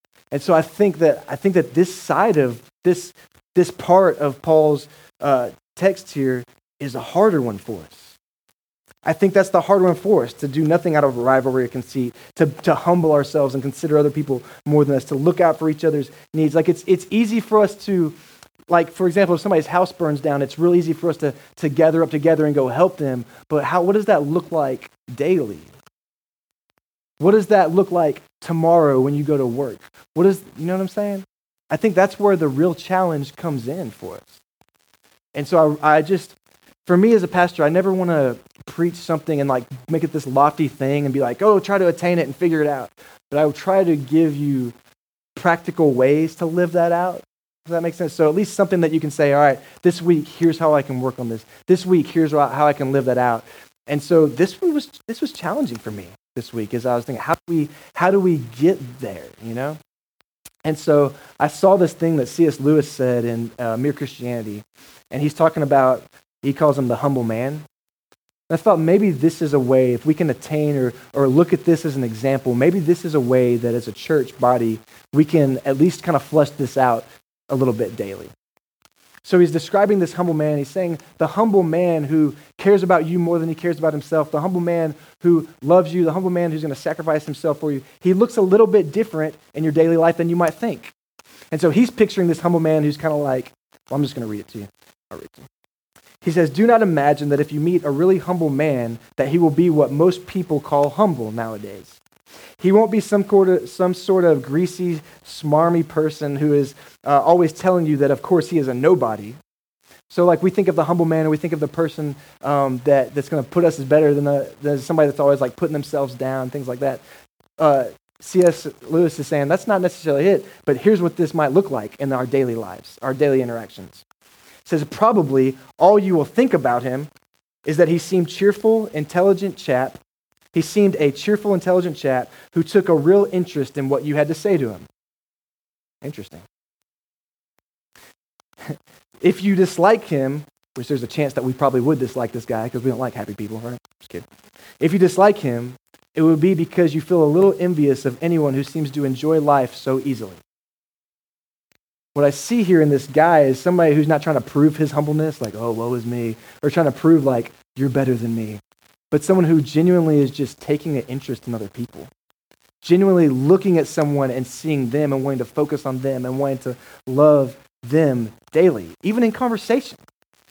And so I think that I think that this side of this this part of Paul's uh, text here is a harder one for us. I think that's the harder one for us to do nothing out of rivalry or conceit, to, to humble ourselves and consider other people more than us, to look out for each other's needs. Like it's, it's easy for us to, like, for example, if somebody's house burns down, it's real easy for us to, to gather up together and go help them. But how, what does that look like daily? What does that look like tomorrow when you go to work? What is, you know what I'm saying? I think that's where the real challenge comes in for us. And so I, I just, for me as a pastor, I never want to preach something and like make it this lofty thing and be like, oh, try to attain it and figure it out. But I will try to give you practical ways to live that out Does that make sense? So at least something that you can say, all right, this week, here's how I can work on this. This week, here's how I can live that out. And so this one was this was challenging for me this week as I was thinking, how do we how do we get there, you know? And so I saw this thing that C.S. Lewis said in uh, Mere Christianity, and he's talking about he calls him the humble man. I thought maybe this is a way, if we can attain or, or look at this as an example, maybe this is a way that as a church body, we can at least kind of flesh this out a little bit daily. So he's describing this humble man. He's saying the humble man who cares about you more than he cares about himself, the humble man who loves you, the humble man who's going to sacrifice himself for you. He looks a little bit different in your daily life than you might think. And so he's picturing this humble man who's kind of like, well, I'm just going to read it to you. I'll read it to you. He says, Do not imagine that if you meet a really humble man, that he will be what most people call humble nowadays. He won't be some sort of, some sort of greasy, smarmy person who is uh, always telling you that, of course, he is a nobody. So, like, we think of the humble man, and we think of the person um, that, that's going to put us as better than, the, than somebody that's always like putting themselves down, things like that. Uh, C.S. Lewis is saying that's not necessarily it, but here's what this might look like in our daily lives, our daily interactions says, Probably all you will think about him is that he seemed cheerful, intelligent chap. He seemed a cheerful, intelligent chap who took a real interest in what you had to say to him. Interesting. if you dislike him, which there's a chance that we probably would dislike this guy because we don't like happy people, right? Just kidding. If you dislike him, it would be because you feel a little envious of anyone who seems to enjoy life so easily. What I see here in this guy is somebody who's not trying to prove his humbleness, like, oh, woe is me, or trying to prove, like, you're better than me, but someone who genuinely is just taking an interest in other people. Genuinely looking at someone and seeing them and wanting to focus on them and wanting to love them daily, even in conversation.